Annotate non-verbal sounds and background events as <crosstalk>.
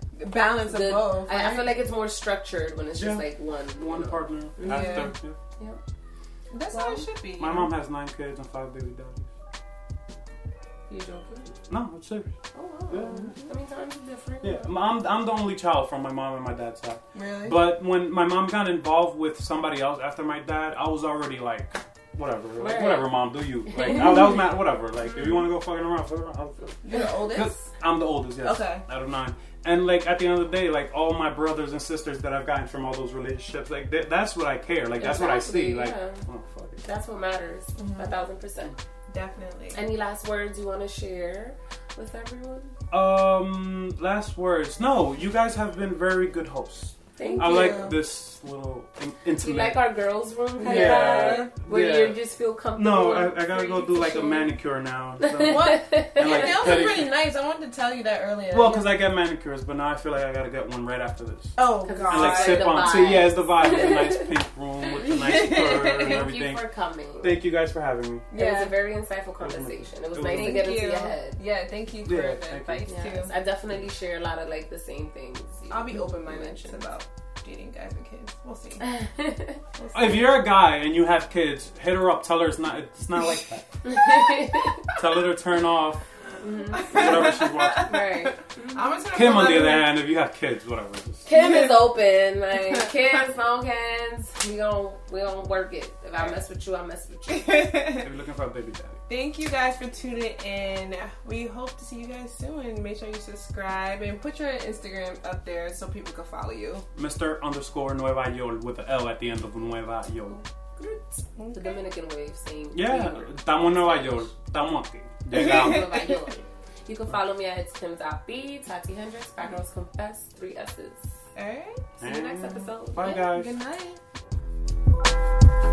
Balance of good- both. I, I right? feel like it's more structured when it's just Yeah. like one One partner Yeah. after. yeah. that's how it Well, should be. My mom has nine kids and five baby daddies. You joking? No, it's serious. Oh wow. Yeah. I mean times are different. Yeah, I'm, I'm the only child from my mom and my dad's side. really. But when my mom got involved with somebody else after my dad, I was already like, whatever, like, Right. whatever, mom, do you? Like, I, that was my whatever. Like, if you want to go fucking around, fuck around. I'll- You're the Cause oldest. I'm the oldest, yes. Okay. Out of nine. And like at the end of the day, like all my brothers and sisters that I've gotten from all those relationships, like th- that's what I care. Like that's Exactly, what I see. Like, yeah. oh fuck it. That's what matters. Mhm. A thousand percent. Definitely. Any last words you wanna share with everyone? Um, last words. No, you guys have been very good hosts. Thank I you. like this little in- you intimate. like our girls' room kind Yeah. of vibe? Where Yeah. you just feel comfortable. no, I, I gotta free go to do like a share? <laughs> manicure now. So. What? And, Your like, nails are pedicure. pretty nice. I wanted to tell you that earlier. Well, because I get manicures, but now I feel like I gotta get one right after this. oh And, god. And like Alright, sip the on tea. vibe. Yeah, it's the vibe. It's a <laughs> nice pink room with the nice fur and Thank you everything. for coming. Thank you guys for having me. It was yeah. a very insightful conversation. It was It was nice to amazing. get Thank into you. your head. Yeah, thank you for Yeah, the thank you. advice Yes, too. I definitely share a lot of like the same things. you- I'll be you open minded mentioned. <laughs> about dating guys and kids. We'll see. We'll see. <laughs> If you're a guy and you have kids, hit her up. Tell her it's not. It's not like that. Mm-hmm. Tell her to turn off whatever she's watching. right. I'm gonna turn Kim, up on the other another- hand, if you have kids, whatever. Just- Kim is open. Like <laughs> Kim's long hands. We gon' we gon' work it. If I mess with you, I mess with you. If you're looking for a baby daddy, <laughs> Thank you guys for tuning in. We hope to see you guys soon. Make sure you subscribe and put your Instagram up there so people can follow you. Mr. Underscore Nueva York with the L at the end of Nueva York. The Dominican way of saying Yeah, we were. estamos en Nueva York. Estamos aquí. Llegamos. Nueva York. You can follow me at kim.b, Tati Hendricks, Bad Girls Confess, three S's. All right. See you next episode. Bye, guys. Good